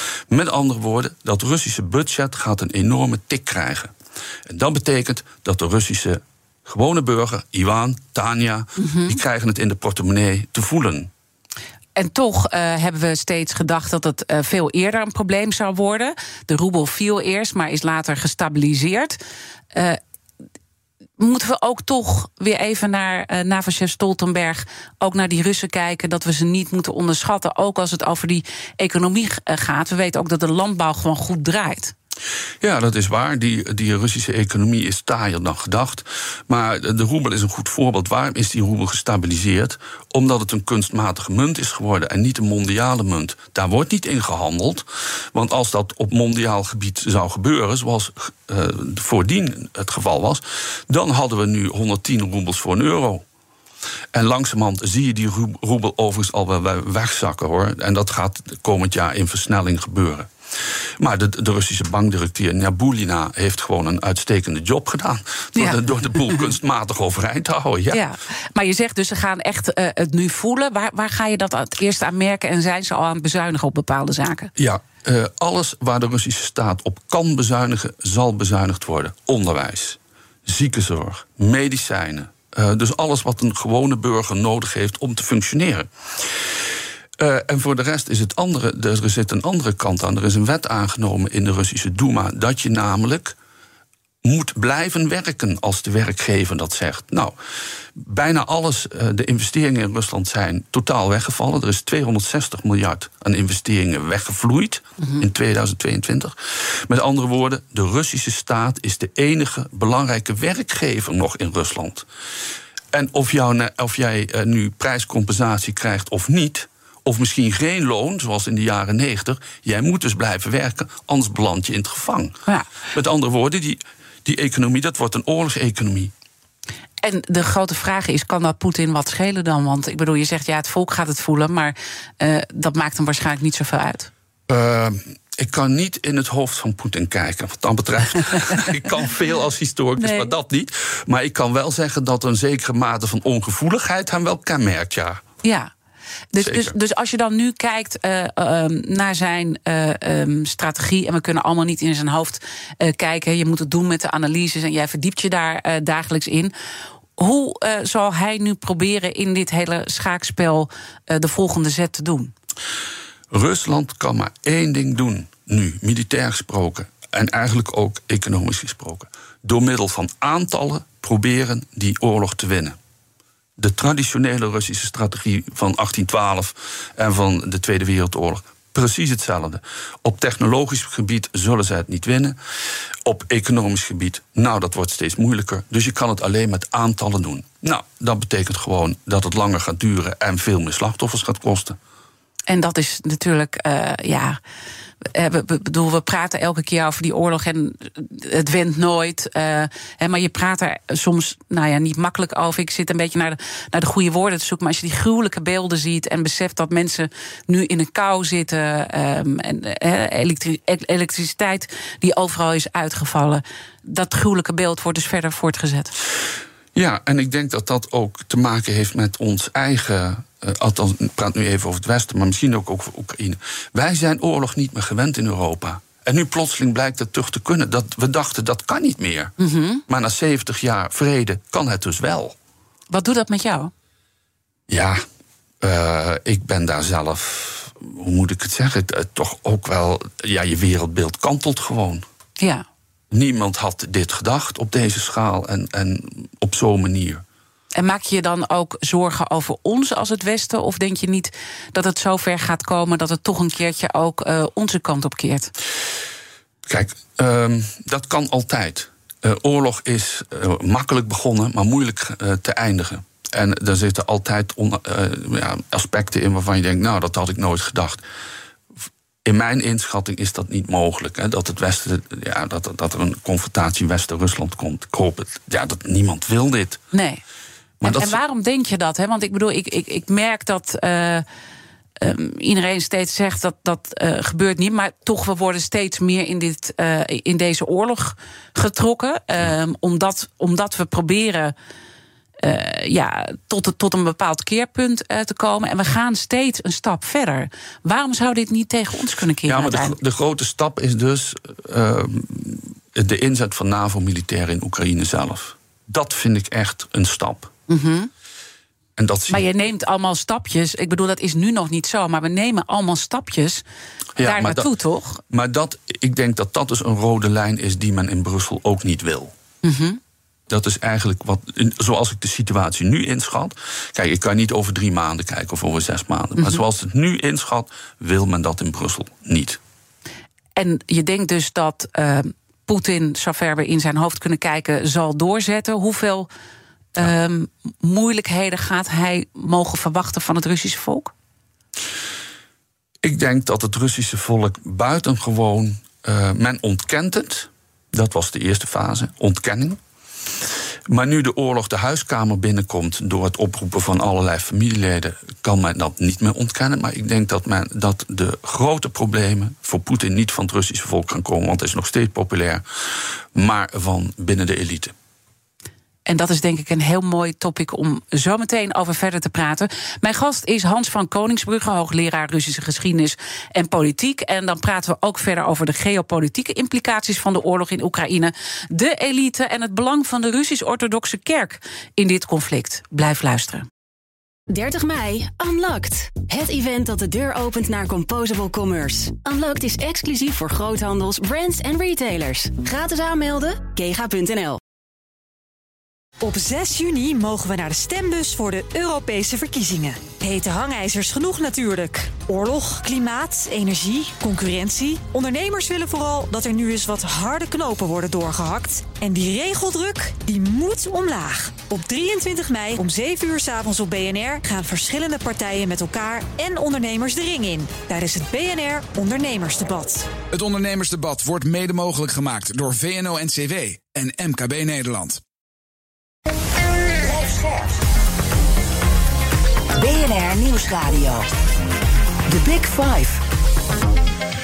Met andere woorden, dat Russische budget gaat een enorme tik krijgen. En dat betekent dat de Russische gewone burger, Iwan, Tanja, die krijgen het in de portemonnee te voelen. En toch uh, hebben we steeds gedacht dat het uh, veel eerder een probleem zou worden. De roebel viel eerst, maar is later gestabiliseerd. Uh, moeten we ook toch weer even naar uh, Stoltenberg, ook naar die Russen kijken, dat we ze niet moeten onderschatten, ook als het over die economie gaat. We weten ook dat de landbouw gewoon goed draait. Ja, dat is waar. Die, die Russische economie is taaier dan gedacht. Maar de roebel is een goed voorbeeld. Waarom is die roebel gestabiliseerd? Omdat het een kunstmatige munt is geworden en niet een mondiale munt. Daar wordt niet in gehandeld. Want als dat op mondiaal gebied zou gebeuren, zoals uh, voordien het geval was, dan hadden we nu 110 roebels voor een euro. En langzamerhand zie je die roebel overigens al wel wegzakken hoor. En dat gaat komend jaar in versnelling gebeuren. Maar de, de Russische bankdirecteur Nabulina heeft gewoon een uitstekende job gedaan. Door, ja. de, door de boel kunstmatig overeind te houden. Ja. ja. Maar je zegt dus ze gaan echt uh, het nu voelen. Waar, waar ga je dat het eerst aan merken? En zijn ze al aan het bezuinigen op bepaalde zaken? Ja, uh, alles waar de Russische staat op kan bezuinigen, zal bezuinigd worden. Onderwijs, ziekenzorg, medicijnen. Uh, dus alles wat een gewone burger nodig heeft om te functioneren. Uh, en voor de rest is het andere, er zit een andere kant aan. Er is een wet aangenomen in de Russische Duma dat je namelijk moet blijven werken als de werkgever dat zegt. Nou, bijna alles, uh, de investeringen in Rusland zijn totaal weggevallen. Er is 260 miljard aan investeringen weggevloeid mm -hmm. in 2022. Met andere woorden, de Russische staat is de enige belangrijke werkgever nog in Rusland. En of, jou, of jij uh, nu prijscompensatie krijgt of niet, of misschien geen loon, zoals in de jaren negentig. Jij moet dus blijven werken, anders beland je in het gevang. Ja. Met andere woorden, die, die economie, dat wordt een oorlogseconomie. En de grote vraag is: kan dat Poetin wat schelen dan? Want ik bedoel, je zegt ja, het volk gaat het voelen, maar uh, dat maakt hem waarschijnlijk niet zoveel uit. Uh, ik kan niet in het hoofd van Poetin kijken, wat dat betreft. ik kan veel als historicus, nee. maar dat niet. Maar ik kan wel zeggen dat een zekere mate van ongevoeligheid hem wel kenmerkt, ja. Ja. Dus, dus, dus, als je dan nu kijkt uh, uh, naar zijn uh, um, strategie, en we kunnen allemaal niet in zijn hoofd kijken, je moet het doen met de analyses en jij verdiept je daar dagelijks in. Hoe zal hij nu proberen in dit hele schaakspel de volgende zet te doen? Rusland kan maar één ding doen, nu, militair gesproken. En eigenlijk ook economisch gesproken. Door middel van aantallen proberen die oorlog te winnen de traditionele Russische strategie van 1812 en van de Tweede Wereldoorlog. Precies hetzelfde. Op technologisch gebied zullen ze het niet winnen. Op economisch gebied, nou, dat wordt steeds moeilijker. Dus je kan het alleen met aantallen doen. Nou, dat betekent gewoon dat het langer gaat duren en veel meer slachtoffers gaat kosten. En dat is natuurlijk, uh, ja eh, we, bedoel, we praten elke keer over die oorlog en het went nooit. Hè, maar je praat er soms nou ja, niet makkelijk over. Ik zit een beetje naar de, naar de goede woorden te zoeken. Maar als je die gruwelijke beelden ziet en beseft dat mensen nu in een kou zitten. Um, en elektri elektriciteit die overal is uitgevallen. Dat gruwelijke beeld wordt dus verder voortgezet. Ja, en ik denk dat dat ook te maken heeft met ons eigen uh, althans, ik praat nu even over het Westen, maar misschien ook over Oekraïne. Wij zijn oorlog niet meer gewend in Europa. En nu plotseling blijkt het toch te kunnen. Dat we dachten dat kan niet meer. Mm -hmm. Maar na 70 jaar vrede kan het dus wel. Wat doet dat met jou? Ja, uh, ik ben daar zelf, hoe moet ik het zeggen, toch ook wel. Ja, je wereldbeeld kantelt gewoon. Ja. Niemand had dit gedacht op deze schaal en, en op zo'n manier. En maak je je dan ook zorgen over ons als het Westen? Of denk je niet dat het zo ver gaat komen dat het toch een keertje ook uh, onze kant op keert? Kijk, um, dat kan altijd. Uh, oorlog is uh, makkelijk begonnen, maar moeilijk te eindigen. En er zitten altijd on, ja, aspecten in waarvan je denkt, nou, dat had ik nooit gedacht. In mijn inschatting is dat niet mogelijk. Hè, dat, het Westen, ja, dat, dat er een confrontatie Westen-Rusland komt. Ik hoop het. Ja, dat niemand wil dit. Nee. En, en, waarom denk je dat? Hè? Want ik bedoel, ik, ik, ik merk dat. Uh, um, iedereen steeds zegt dat dat uh, gebeurt niet. Maar toch, we worden steeds meer in, dit, uh, in deze oorlog getrokken. Um, omdat, omdat we proberen. Uh, ja, tot, tot een bepaald keerpunt uh, te komen. En we gaan steeds een stap verder. Waarom zou dit niet tegen ons kunnen keren? Ja, maar de, de, grote stap is dus uh, de inzet van NAVO-militairen in Oekraïne zelf Dat vind ik echt een stap. En dat Maar je neemt allemaal stapjes. Ik bedoel, dat is nu nog niet zo. Maar we nemen allemaal stapjes Ja, daar naartoe, toch? Maar dat, ik denk dat dat dus een rode lijn is die men in Brussel ook niet wil. Dat is eigenlijk wat, zoals ik de situatie nu inschat. Kijk, ik kan niet over drie maanden kijken of over zes maanden. Maar zoals het nu inschat, wil men dat in Brussel niet. En je denkt dus dat eh, Poetin, zover we in zijn hoofd kunnen kijken, zal doorzetten. Hoeveel ehm, moeilijkheden gaat hij mogen verwachten van het Russische volk? Ik denk dat het Russische volk buitengewoon. eh, men ontkent het. Dat was de eerste fase, ontkenning. Maar nu de oorlog de huiskamer binnenkomt door het oproepen van allerlei familieleden, kan men dat niet meer ontkennen. Maar ik denk dat, men, dat de grote problemen voor Poetin niet van het Russische volk gaan komen, want hij is nog steeds populair, maar van binnen de elite. En dat is denk ik een heel mooi topic om zo meteen over verder te praten. Mijn gast is Hans van Koningsbrugge, hoogleraar Russische geschiedenis en politiek. En dan praten we ook verder over de geopolitieke implicaties van de oorlog in Oekraïne, de elite en het belang van de Russisch-Orthodoxe Kerk in dit conflict. Blijf luisteren. 30 mei, Unlocked. Het event dat de deur opent naar Composable Commerce. Unlocked is exclusief voor groothandels, brands en retailers. Gratis aanmelden, kega.nl. Op 6 juni mogen we naar de stembus voor de Europese verkiezingen. Hete hangijzers genoeg natuurlijk. Oorlog, klimaat, energie, concurrentie. Ondernemers willen vooral dat er nu eens wat harde knopen worden doorgehakt. En die regeldruk, die moet omlaag. Op 23 mei om 7 uur 's avonds op BNR gaan verschillende partijen met elkaar en ondernemers de ring in. Tijdens het BNR Ondernemersdebat. Het ondernemersdebat wordt mede mogelijk gemaakt door VNO-NCW en MKB Nederland. BNR Nieuwsradio. The Big Five.